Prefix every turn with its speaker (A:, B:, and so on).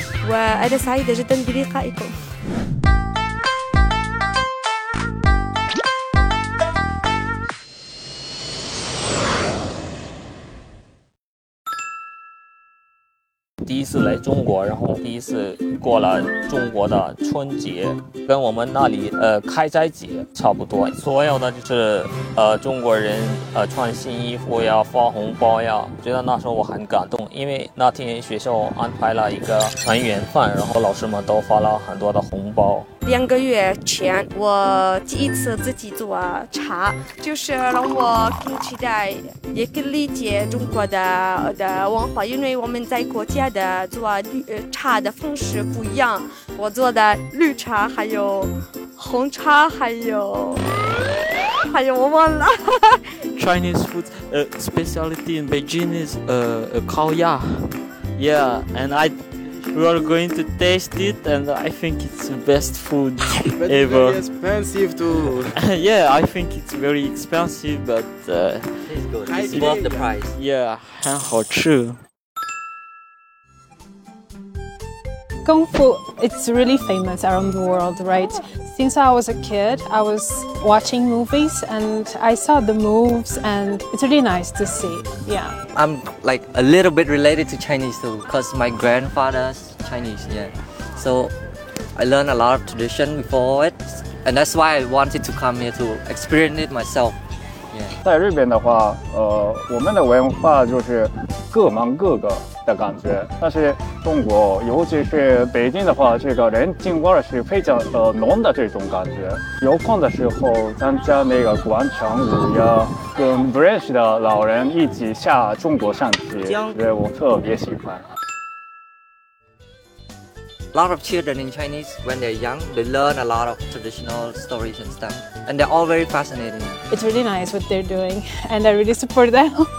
A: وأنا سعيدة جدا بلقائكم
B: 第一次来中国，然后第一次过了中国的春节，跟我们那里呃开斋节差不多。所有的就是呃中国人呃穿新衣服呀，发红包呀，觉得那时候我很感动，因为那天学校安排了一个团圆饭，然后老师们都发了很多的红包。
A: 两个月前，我第一次自己做茶，就是让我更期待，也更理解中国的的文化，因为我们在国家的做绿茶的方式不一样，我做的绿茶还有红茶，还有还有我忘了。
C: Chinese food uh, specialty in Beijing is uh. uh yeah, and I we are going to taste it, and I think it's the best food
D: but
C: ever.
D: Very expensive too.
C: yeah, I think it's very expensive, but uh,
E: it's good. It's worth the price.
C: Yeah, 很好吃。
F: Kung Fu, it's really famous around the world, right? Since I was a kid, I was watching movies and I saw the moves, and it's really nice to see. Yeah.
E: I'm like a little bit related to Chinese too, because my grandfather's Chinese. Yeah, so I learned a lot of tradition before it, and that's why I wanted to come here to experience it myself.
G: 在日本的话，呃，我们的文化就是各忙各个的感觉，但是中国，尤其是北京的话，这个人情味儿是非常呃浓的这种感觉。有空的时候参加那个广场舞呀，跟不认识的老人一起下中国象棋，对我特别喜欢。
E: A lot of children in Chinese, when they're young, they learn a lot of traditional stories and stuff, and they're all very fascinating.
F: It's really nice what they're doing, and I really support them.